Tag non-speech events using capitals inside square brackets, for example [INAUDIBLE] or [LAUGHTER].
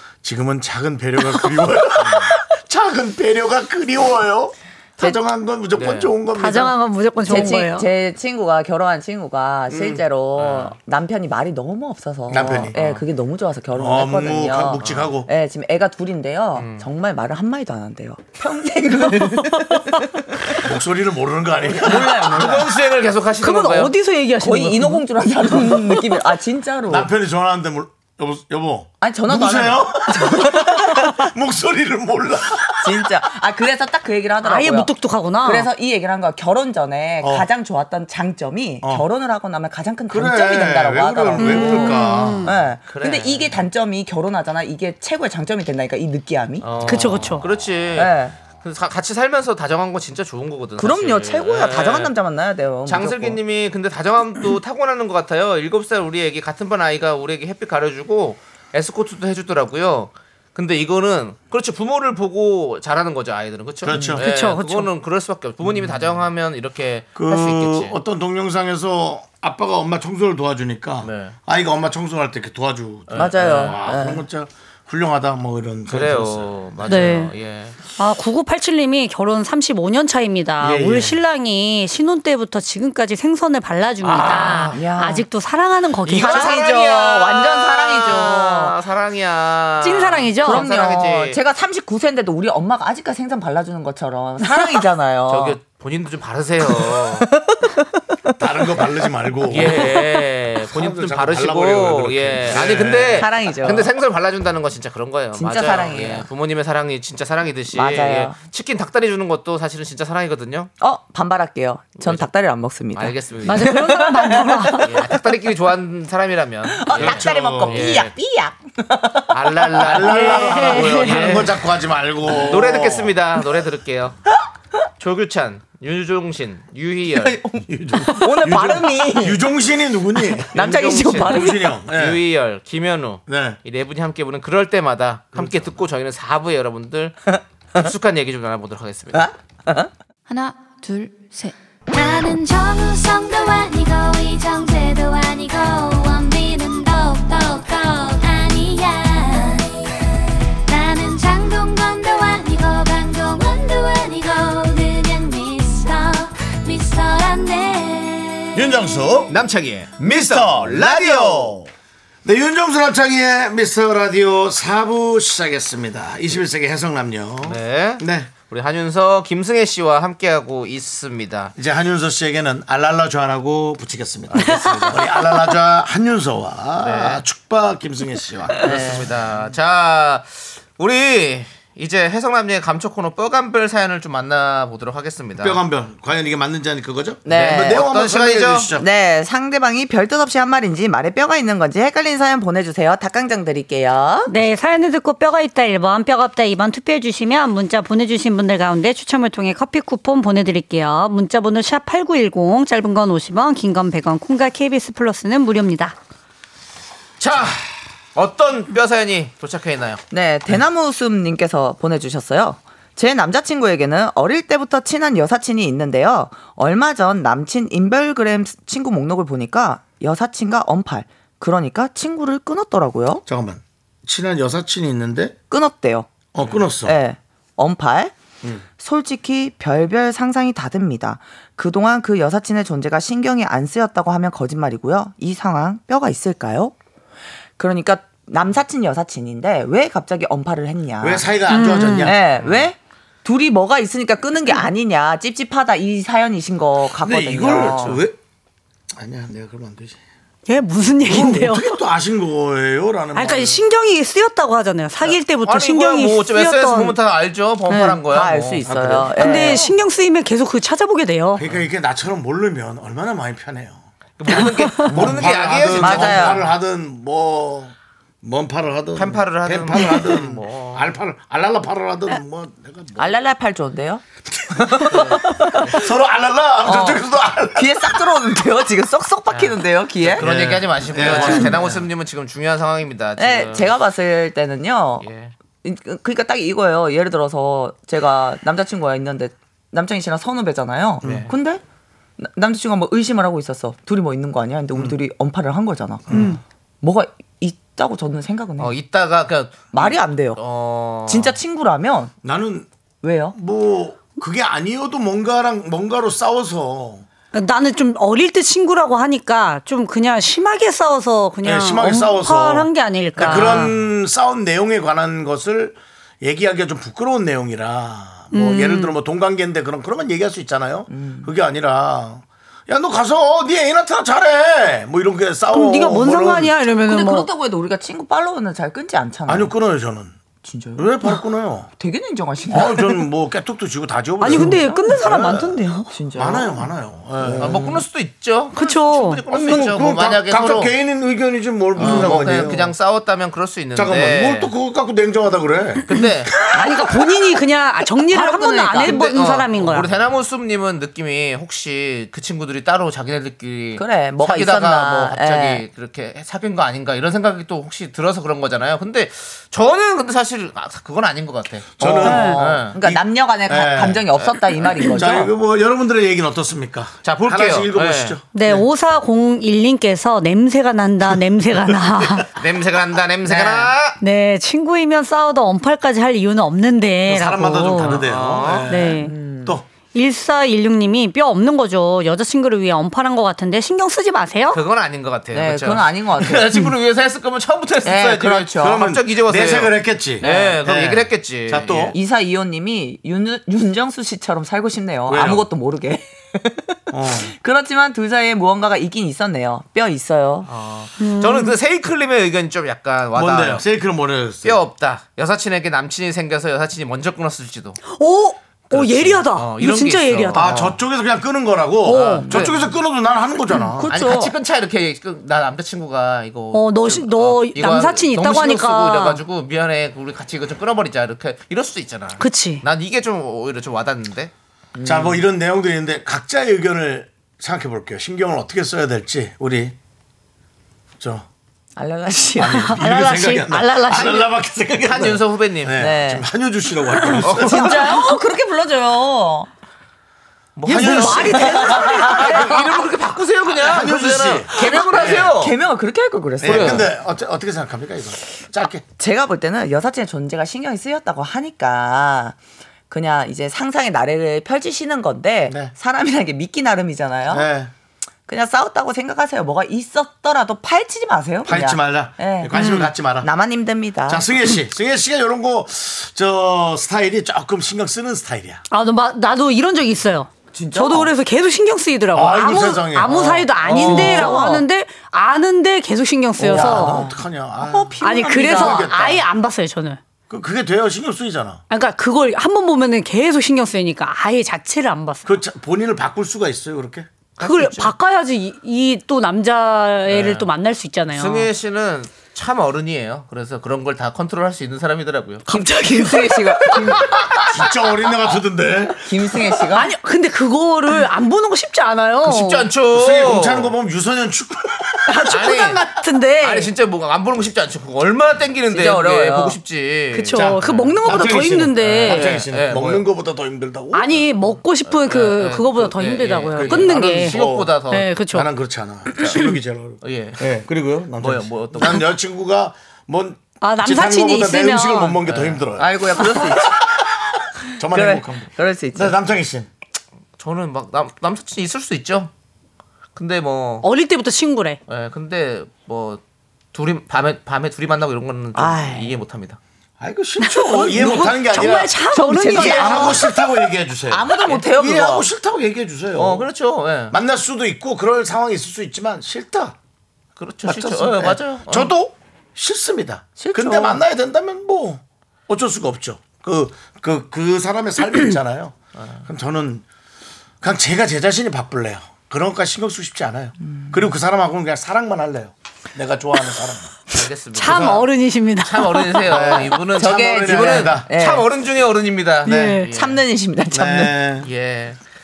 지금은 작은 배려가 그리워요. [LAUGHS] 작은 배려가 그리워요. 다정한 건 무조건 네. 좋은 겁니다. 다정한 건 무조건 좋은 제, 거예요. 친, 제 친구가 결혼한 친구가 실제로 남편이 말이 너무 없어서 음. 네. 남편이? 예, 그게 너무 좋아서 결혼을 어, 했거든요. 묵묵하- 묵직하고. 음. 예, 지금 애가 둘인데요. 정말 말을 한 마디도 안 한대요. [LAUGHS] 평생으로 목소리를 모르는 거 [LAUGHS] 아니에요? 무건 수행을 계속 하시는 그건 건가요? 어디서 얘기하시는 거예요? 거의 인어공주랑 다른 [LAUGHS] 느낌이 아 진짜로. 남편이 전화하는데 물, 여보 여보. 아니, 전화도 안 누구세요? [LAUGHS] 목소리를 몰라. 진짜. 아 그래서 딱 그 얘기를 하더라고요. 아예 무뚝뚝하구나. 그래서 이 얘기를 한 거야. 결혼 전에 어. 가장 좋았던 장점이 어. 결혼을 하고 나면 가장 큰 그래. 단점이 된다라고 왜 그래? 하더라고요. 왜 그럴까? 예. 음. 그래. 근데 이게 단점이 결혼하잖아. 이게 최고의 장점이 된다니까 이 느끼함이. 어. 그쵸, 그쵸. 그렇지. 네. 그래서 가- 같이 살면서 다정한 거 진짜 좋은 거거든. 그럼요 사실. 최고야 네. 다정한 남자 만나야 돼요. 어, 무조건. 장슬기님이 근데 다정함도 [CLEARS THROAT] 타고나는 것 같아요. 7살 우리 애기 같은 반 아이가 우리에게 햇빛 가려주고 에스코트도 해주더라고요. 근데 이거는 그렇죠 부모를 보고 자라는 거죠 아이들은 그렇죠. 그렇죠. 예, 그렇죠, 그렇죠. 그거는 그럴 수밖에 없죠. 음. 부모님이 다정하면 이렇게 할 수 그 있겠지. 어떤 동영상에서 아빠가 엄마 청소를 도와주니까 네. 아이가 엄마 청소할 때 이렇게 도와주. 맞아요. 와, 그런 거 진짜 훌륭하다 뭐 이런 생각이 들었어요. 그래요, 맞아요. 네. 예. 아, 9987님이 결혼 35년 차입니다. 예, 예. 올 신랑이 신혼 때부터 지금까지 생선을 발라줍니다. 야. 아, 직도 사랑하는 거기. 이거 사랑이죠. 사랑이야. 완전 사랑이죠. 사랑이야. 찐사랑이죠? 그럼요. 그럼요. 사랑이지. 제가 39세인데도 우리 엄마가 아직까지 생선 발라주는 것처럼 [LAUGHS] 사랑이잖아요. 저기 본인도 좀 바르세요. [LAUGHS] 다른 거 바르지 말고. 예. 본인도 좀 사람들 자꾸 발라버려요, 바르시고. 그렇게. 예. 네. 아니 근데 사랑이죠. 근데 생선 발라준다는 건 진짜 그런 거예요. 진짜 맞아요. 사랑이에요. 예. 부모님의 사랑이 진짜 사랑이듯이. 맞아요. 예. 치킨 닭다리 주는 것도 사실은 진짜 사랑이거든요. 어 반발할게요. 전 닭다리를 안 먹습니다. 알겠습니다. 맞아, 그런 사람 많더라. 예. 닭다리끼리 좋아하는 사람이라면. 어, 예. 닭다리 먹고 예. 삐약 삐약. 알랄라. 알랄라 하라고요. 예. 다른 거 자꾸 하지 말고. 노래 듣겠습니다. 노래 들을게요. 조규찬, 윤종신, 유희열, 오늘 발음이 유종신이 누구니? 남자 기지고 윤종신. 발음이 유종신이 형. 예. 유희열, 김현우. 네. 이 네 분이 함께 부는 그럴 때마다 함께 듣고 저희는 4부에 여러분들 깊숙한 얘기 좀 나눠보도록 하겠습니다. 하나, 둘, 셋. 나는 정우성도 아니고 이정재도 아니고 원빈은 더욱더 아니야 나는 장동건도 아니고 강동원도 아니고 그냥 미스터 미스터란데 윤정수 남창희의 미스터 라디오. 네, 윤정수 남창희의 미스터 라디오 4부 시작했습니다. 21세기 해성남녀. 네. 네. 우리 한윤서, 김승혜 씨와 함께하고 있습니다. 이제 한윤서 씨에게는 알랄라좌라고 붙이겠습니다. 우리 알랄라좌 한윤서와 축바 김승혜 씨와 네. 그렇습니다. 자, 우리 이제 해성남녀의 감초 코너 뼈간별 사연을 좀 만나보도록 하겠습니다. 뼈간별 과연 이게 맞는지 아니 그거죠? 네. 뭐 내용 한번 어떤 설명해 시간이죠? 주시죠. 네 상대방이 별뜻 없이 한 말인지 말에 뼈가 있는 건지 헷갈린 사연 보내주세요. 닭강정 드릴게요. 네, 사연을 듣고 뼈가 있다 1번, 뼈가 없다 2번 투표해 주시면 문자 보내주신 분들 가운데 추첨을 통해 커피 쿠폰 보내드릴게요. 문자 번호 샵8910, 짧은 건 50원, 긴 건 100원, 콩과 KBS 플러스는 무료입니다. 자, 어떤 뼈 사연이 도착해 있나요? 네, 대나무숲님께서 보내주셨어요. 제 남자친구에게는 어릴 때부터 친한 여사친이 있는데요. 얼마 전 남친 인별그램 친구 목록을 보니까 여사친과 언팔. 그러니까 친구를 끊었더라고요. 잠깐만. 친한 여사친이 있는데 끊었대요. 어 음. 끊었어. 예. 언팔. 솔직히 별별 상상이 다 듭니다. 그동안 그 여사친의 존재가 신경이 안 쓰였다고 하면 거짓말이고요. 이 상황 뼈가 있을까요? 그러니까 남사친 여사친인데 왜 갑자기 언팔을 했냐? 왜 사이가 안 좋아졌냐? 예, 왜? 둘이 뭐가 있으니까 끄는 게 아니냐. 찝찝하다 이 사연이신 거 같거든요. 근데 이걸 왜 아니야 내가 그러면 안 되지. 예 무슨 그걸 얘긴데요? 어떻게 또 아신 거예요? 라는 아, 그러니까 말을. 신경이 쓰였다고 하잖아요. 사귈 네. 때부터 아니, 신경이 이거야 뭐 어쩜 쓰였던. SNS 보면 다 알죠. 범퍼란 거야. 음, 다 알 뭐. 수 있어요. 예. 근데 신경 쓰이면 계속 그 찾아보게 돼요. 그러니까 이렇게 나처럼 모르면 얼마나 마음이 편해요. 모르는 게 모르는 게 뭔 약이에요. 하든, 진짜. 맞아요. 뭔파를 하든 뭐 먼파를 하든 펜파를 하든 펜파를 하든 뭐. 음. 알파를 알랄라파를 하든 뭐 내가 뭐. 알랄라 팔조인데요? 아, 서로 알랄라 저쪽에서도 알랄라 귀에 싹 들어오는데요? 지금 쏙쏙 박히는데요, [LAUGHS] 귀에? 예. 그런 얘기 하지 마시고요. 예, 지금 맞습니다. 대나무스님은 지금 중요한 상황입니다. 지금. 네, 제가 봤을 때는요. 예. 이- 그- 그러니까 딱 이거예요. 예를 들어서 제가 남자친구가 있는데 남창희 씨랑 선후배잖아요. 음. 네. 근데 나- 남자친구가 뭐 의심을 하고 있었어. 둘이 뭐 있는 거 아니야? 근데 우리 음. 둘이 언팔을 한 거잖아. 뭐가 있다고 저는 생각은 해요. 어 이따가 그냥 말이 안 돼요. 어 진짜 친구라면 나는 왜요? 뭐 그게 아니어도 뭔가랑 뭔가로 싸워서 나는 좀 어릴 때 친구라고 하니까 좀 그냥 심하게 싸워서 그냥 네, 심하게 싸워서 아, 한게 아닐까. 그러니까 그런 싸운 내용에 관한 것을 얘기하기가 좀 부끄러운 내용이라 뭐 음. 예를 들어 뭐 동관계인데 그런 그런 건 얘기할 수 있잖아요. 그게 아니라 야 너 가서 네 애인한테나 잘해 뭐 이런 게 싸워. 그럼 네가 뭔 뭐는- 상관이야 이러면은 근데 뭐 그렇다고 해도 우리가 친구 팔로우는 잘 끊지 않잖아요. 아니요 끊어요 저는. 진짜요? 왜 바로 [LAUGHS] 끊어요? 되게 인정하시네. 아 저는 뭐 깨톡도 지고 다 지워버려요. 아니 근데 끊는 사람 많던데요. 진짜. 많아요 많아요. 예. 아, 뭐 끊을 수도 있죠. 그쵸. 충분히 끊을 수 있죠. 뭐 아, 그건 각- 만약에 각자 서로 개인인 의견이지 뭘 어, 무슨 뭐 상관이에요? 그냥, 그냥 네. 싸웠다면 그럴 수 있는데. 잠깐만 뭘 또 그거 갖고 냉정하다 그래? 근데 아니 그러니까 본인이 그냥 아, 정리를 네, 한 바로 번도 안 끊으니까. 해본 근데, 어, 사람인 거야. 우리 대나무숲님은 느낌이 혹시 그 친구들이 따로 자기네들끼리 그래, 뭐가 사귀다가 있었나. 뭐 갑자기 예. 그렇게 사귄 거 아닌가 이런 생각이 또 혹시 들어서 그런 거잖아요. 근데 저는 근데 사실 아, 그건 아닌 것 같아. 저는 어. 네. 그러니까 남녀 간의 가- 예. 감정이 없었다 이 말인 거죠. 자 이거 뭐 여러분들의 얘기는 어떻습니까? 자, 볼게요. 하나씩 읽어보시죠. 네. 네, 5401님께서 냄새가 [LAUGHS] 난다, 냄새가 나. 냄새가 난다, 냄새가 네. 나. 네, 친구이면 싸워도 언팔까지 할 이유는 없는데. 사람마다 라고. 좀 다르대요. 예. 네. 음. 또 1416님이 뼈 없는 거죠. 여자친구를 위해 언팔한 것 같은데 신경 쓰지 마세요. 그건 아닌 것 같아요. 네, 그렇죠? 그건 아닌 것 [LAUGHS] 같아요. 여자친구를 위해서 했을 거면 처음부터 했었어야지. 네, 그렇죠. 그럼 갑자기 이제 와서. 내색을 해요. 했겠지. 네, 그럼 얘기를 했겠지. 자, 또. 예. 이사 이호님이 윤, 윤정수 씨처럼 살고 싶네요. 왜요? 아무것도 모르게. 어. 그렇지만 둘 사이에 무언가가 있긴 있었네요. 뼈 있어요. 어. 저는 그 세이클님의 의견이 좀 약간 와닿아요. 뭔데요? 세이크를 뭐래요? 뼈 없다. 여사친에게 남친이 생겨서 여사친이 먼저 끊었을지도. 오! 오, 그렇지. 예리하다. 어, 이거 이런 진짜 게 있어. 예리하다. 아 저쪽에서 그냥 끄는 거라고. 어. 음. 저쪽에서 끊어도 난 하는 거잖아. 아니 같이 끊자 이렇게 얘기- 끊- 나 남자친구가 이거 어, 너 시- 너 이거 남사친 너무 있다고 신경 쓰고 하니까. 이래가지고 미안해 우리 같이 이거 좀 끊어버리자 이렇게 이럴 수도 있잖아. 그치. 난 이게 좀 오히려 좀 와닿는데. 자 뭐 이런 내용들이 있는데 각자의 의견을 생각해 볼게요. 신경을 어떻게 써야 될지 우리 저 알랄라 씨. 알랄라 씨, 알랄라 씨. 아, 알랄라밖에 생각이 안 나. 한윤서 후배님. 네. 네. 지금 한효주 씨라고 할 뻔했어. [LAUGHS] 진짜요? 어, 그렇게 불러줘요. 뭐 한윤서 씨. 말이 되는 소리야. 이름을 그렇게 바꾸세요 그냥. 한효주 씨. 그러잖아. 개명을 하세요. 개명을 그렇게 할 걸 네, 그랬어요. 근데 어째, 어떻게 생각합니까 이거? 짧게. 제가 볼 때는 여사친의 존재가 신경이 쓰였다고 하니까 그냥 이제 상상의 나래를 펼치시는 건데 네. 사람이라는 게 믿기 나름이잖아요. 네. 그냥 싸웠다고 생각하세요. 뭐가 있었더라도 파헤치지 마세요. 그냥. 팔지 말라. 네. 관심을 갖지 마라. 나만 힘듭니다. 자 승혜 씨, 승혜 씨가 이런 거 저 스타일이 조금 신경 쓰는 스타일이야. 아, 너 마- 나도 이런 적이 있어요. 진짜? 저도 그래서 계속 신경 쓰이더라고. 아이고, 아무 세상에. 아무 어. 사이도 아닌데라고 어. 하는데 아는데 계속 신경 야, 나 쓰여서 어떡하냐. 아, 어, 피- 아니 피곤합니다. 그래서 모르겠다. 아예 안 봤어요 저는. 그, 그게 돼요. 신경 쓰이잖아. 아, 그러니까 그걸 한 번 보면은 계속 신경 쓰이니까 아예 자체를 안 봤어요. 그 자- 본인을 바꿀 수가 있어요, 그렇게? 그걸 바꿔야지 이 또 남자애를 또 만날 수 있잖아요. 승혜 씨는 참 어른이에요. 그래서 그런 걸 다 컨트롤할 수 있는 사람이더라고요. 갑자기 김승혜 씨가 김, 진짜 어린애 같으던데. 김승혜 씨가 아니 근데 그거를 안 보는 거 쉽지 않아요. 쉽지 않죠. 승희 공차는 거 보면 유소년 축구. 초단 같은데. 아니 진짜 뭐 안 보는 거 쉽지 않죠. 그거 얼마나 땡기는데 진짜 어려워요. 그게 보고 싶지. 그쵸. 자, 그 먹는 것보다 더 남창희 씨는- 힘든데. 네. 남창희 씨는 예, 예, 먹는 뭐요? 거보다 더 힘들다고? 아니 먹고 싶은 그 예, 그거보다 그, 더 예, 힘들다고요. 예. 끊는 나는 게. 식욕보다 더. 네, 그렇죠. 나는 그렇지 않아. [LAUGHS] 식욕이 제일 어려워. 예. 예, 그리고요. 남창희 뭐요? 씨. 뭐 어떤 난 여자친구가 뭔 아, 남사친이 짓 하는 거보다 내 있으면- 네. 음식을 못 먹는 게 더 힘들어요. 아이고야 그럴 수 있지. 저만 그래, 행복합니다. 그럴 수 있지. 네, 남창희 씨. 저는 막 남 남사친 있을 수 있죠. 근데 뭐 어릴 때부터 친구래. 예, 근데 뭐 둘이 밤에 밤에 둘이 만나고 이런 거는 좀 아이. 이해 못 합니다. 아이고 그 싫죠. 이해 못하는 게 아니라 어, 뭐, 정말 참 저 어른이 죄송해요. 이해하고 싫다고 얘기해 주세요. 아무도 못해요 그거. 이해하고 어, 싫다고 얘기해 주세요. 어, 그렇죠. 예. 만날 수도 있고 그럴 상황이 있을 수 있지만 싫다. 예. 그렇죠. 실죠. 어, 맞아요. 어. 저도 싫습니다. 싫죠. 근데 만나야 된다면 뭐 어쩔 수가 없죠. 그 그 그 사람의 삶이 [CLEARS THROAT] 있잖아요. 그럼 저는 그냥 제가 제 자신이 바쁠래요. 그런 것까지 신경 쓰고 싶지 않아요. 음. 그리고 그 사람하고는 그냥 사랑만 할래요. 내가 좋아하는 [LAUGHS] 사람. 알겠습니다. 참 어른이십니다. 참 [LAUGHS] 어른이세요. 이분은 참 네. 저게 어른이 이분은 아니다. 예. 참 어른 중에 어른입니다. 네. 예. 참는이십니다. 참는. 네. 예.